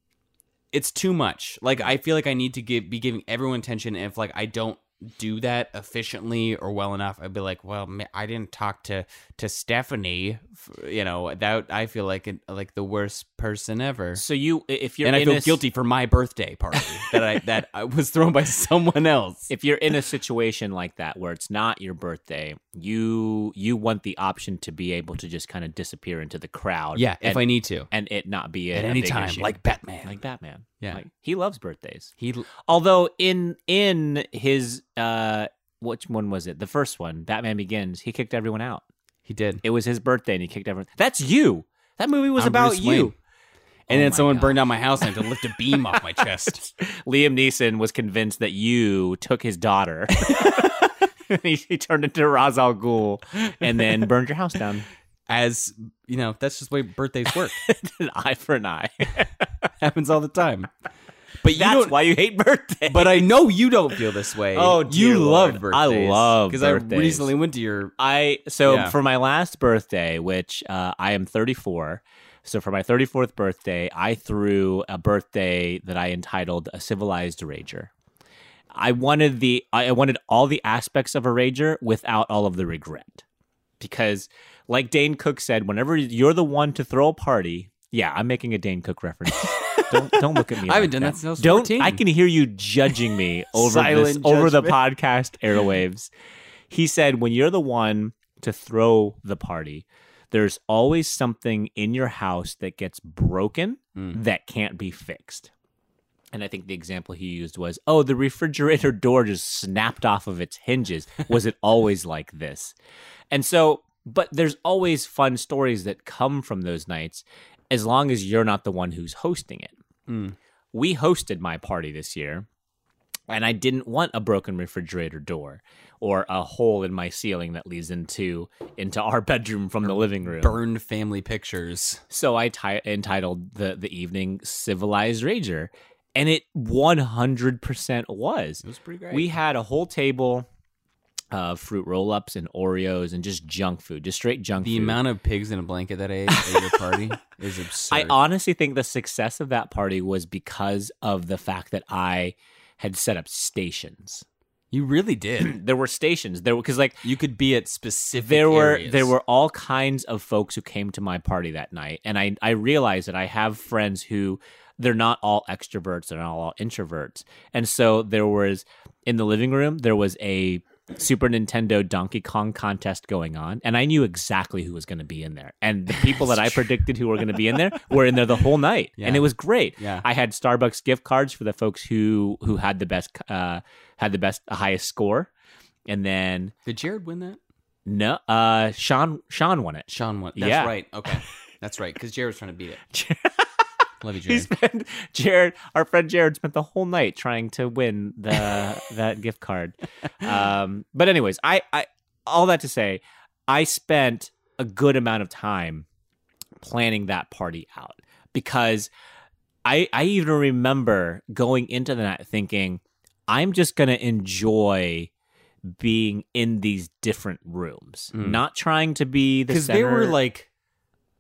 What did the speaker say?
It's too much. Like I feel like I need to give be giving everyone attention. If like I don't do that efficiently or well enough, I'd be like, well, ma- I didn't talk to to Stephanie. f- You know that I feel like an, like the worst person ever so you, i- if you're and I in feel a s- guilty for my birthday party that I that I was thrown by someone else. if you're in a situation like that where it's not your birthday, you you want the option to be able to just kind of disappear into the crowd. Yeah, and, if I need to and it not be a, at a any big time, issue. like Batman. like Batman. Yeah. Like, he loves birthdays. he Although in in his uh which one was it? The first one, Batman Begins, he kicked everyone out. he did. It was his birthday and he kicked everyone. That's you. That movie was I'm about Bruce Wayne. you. And Oh then my someone God. burned down my house and I had to lift a beam off my chest. Liam Neeson was convinced that you took his daughter. he, he turned into Ra's al Ghul and then burned your house down. As you know, that's just the way birthdays work. an eye for an eye. happens all the time. But you That's don't. why you hate birthday. but I know you don't feel this way. Oh, you dear love Lord. birthdays. I love because I birthdays. recently went to your. I so Yeah. for my last birthday, which uh, I am 34. So for my 34th birthday, I threw a birthday that I entitled "A Civilized Rager." I wanted the I I wanted all the aspects of a rager without all of the regret, because like Dane Cook said, whenever you're the one to throw a party, yeah, I'm making a Dane Cook reference. Don't don't look at me. I haven't like done that since I was Don't. 14. I can hear you judging me over this, Silent over the judgment. podcast airwaves. He said, when you're the one to throw the party, there's always something in your house that gets broken Mm. that can't be fixed. And I think the example he used was, oh, the refrigerator door just snapped off of its hinges. Was it always like this? And so, but there's always fun stories that come from those nights as long as you're not the one who's hosting it. Mm. We hosted my party this year, and I didn't want a broken refrigerator door or a hole in my ceiling that leads into into our bedroom from the living room. Burned family pictures. So I ti- entitled the the evening "Civilized Rager," and it one hundred percent was. was pretty great. We had a whole table of fruit roll ups and Oreos and just junk food, just straight junk the food. amount of pigs in a blanket that I ate at your party is absurd. I honestly think the success of that party was because of the fact that I had set up stations. you really did. There were stations there because like You could be at specific. there were areas. there were all kinds of folks who came to my party that night and i i realized that i have friends who they're not all extroverts they're not all introverts and so there was in the living room there was a super nintendo donkey kong contest going on and i knew exactly who was going to be in there and the people that i predicted who were going to be in there were in there the whole night and Yeah. it was great Yeah. i had starbucks gift cards for the folks who who had the best uh had the best highest score and then Did Jared win that? no, uh, Sean Sean won it. Sean won. That's Yeah. right. Okay, that's right. Because Jared was trying to beat it. Jared- Love you, He Jared. spent Jared, our friend Jared, spent the whole night trying to win the that gift card. Um, but anyways, I I all that to say, I spent a good amount of time planning that party out because I I even remember going into the night thinking I'm just gonna enjoy being in these different rooms, Mm. not trying to be the Because there were center- like